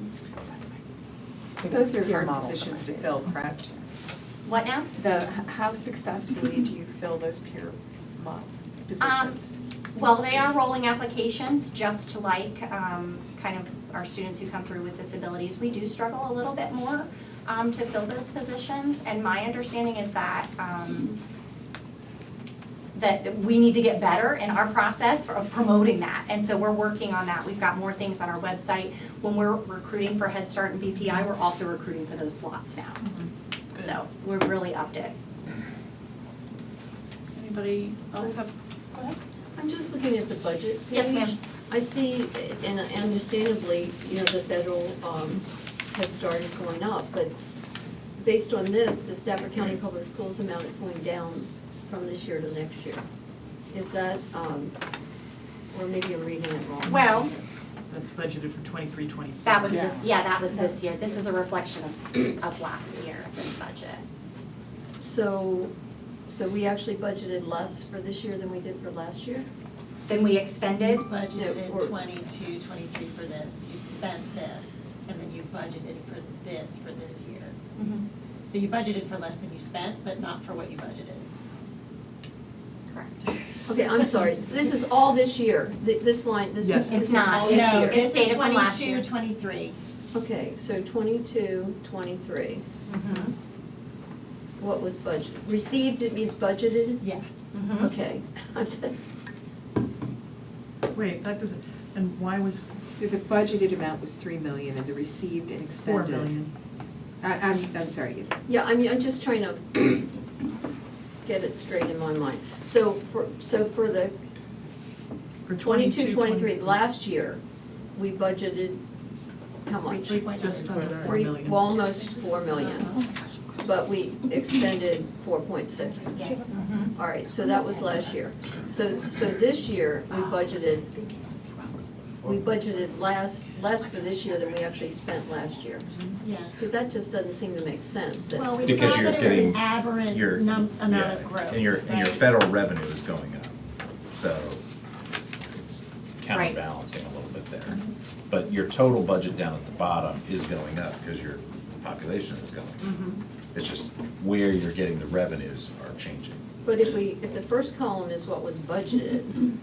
Those are Peer hard models, positions to right. fill, correct? What now? The, how successfully do you fill those peer Um, mod positions? Well, they are rolling applications, just like um, kind of our students who come through with disabilities. We do struggle a little bit more um, to fill those positions, and my understanding is that um, that we need to get better in our process of promoting that, and so we're working on that. We've got more things on our website. When we're recruiting for Head Start and BPI, we're also recruiting for those slots now. So we're really upped it. Anybody else have? I'm just looking at the budget page. Yes, ma'am. I see, and understandably, you know, the federal um, Head Start is going up, but based on this, the Stafford County Public Schools amount is going down from this year to next year. Is that, um, or maybe you're reading it wrong? Well, Yes, That's budgeted for twenty-three, twenty-four. That was Yeah. this, yeah, that was this year. This is a reflection of, of last year, this budget. So, so we actually budgeted less for this year than we did for last year? Then we expended, budgeted or- 22, 23 for this, you spent this, and then you budgeted for this for this year. Mm-hmm. So you budgeted for less than you spent, but not for what you budgeted. correct. Okay, I'm sorry, So this is all this year, Th- this line, this Yes. is, this It's is not. all this year? No, No, it's this data is from last year. 22, 23. Okay, so twenty-two, twenty-three, Mm-hmm. what was budgeted? Received, it means budgeted? Yeah. Mm-hmm. Okay, I'm just, Wait, that doesn't, and why was So the budgeted amount was three million and the received and four expended. million? I, I'm, I'm sorry, yeah, I mean, I'm just trying to get it straight in my mind. So for, so for the For twenty-two, twenty-three, 22, last year, we budgeted how much? Three point Just nine. under four Three, million. well, almost four million, Uh-huh. but we expended four point six. Yes. Mm-hmm. All right, so that was last year. So, so this year, we budgeted, we budgeted last, less for this year than we actually spent last year. Yes. Because that just doesn't seem to make sense. that- Well, we Because thought you're that it was an getting your- aberrant num- amount Yeah, of growth, And your, and right? your federal revenue is going up, so it's- it's counterbalancing a little bit there. Mm-hmm. But your total budget down at the bottom is going up because your population is going Mm-hmm. up. It's just where you're getting the revenues are changing But if we, if the first column is what was budgeted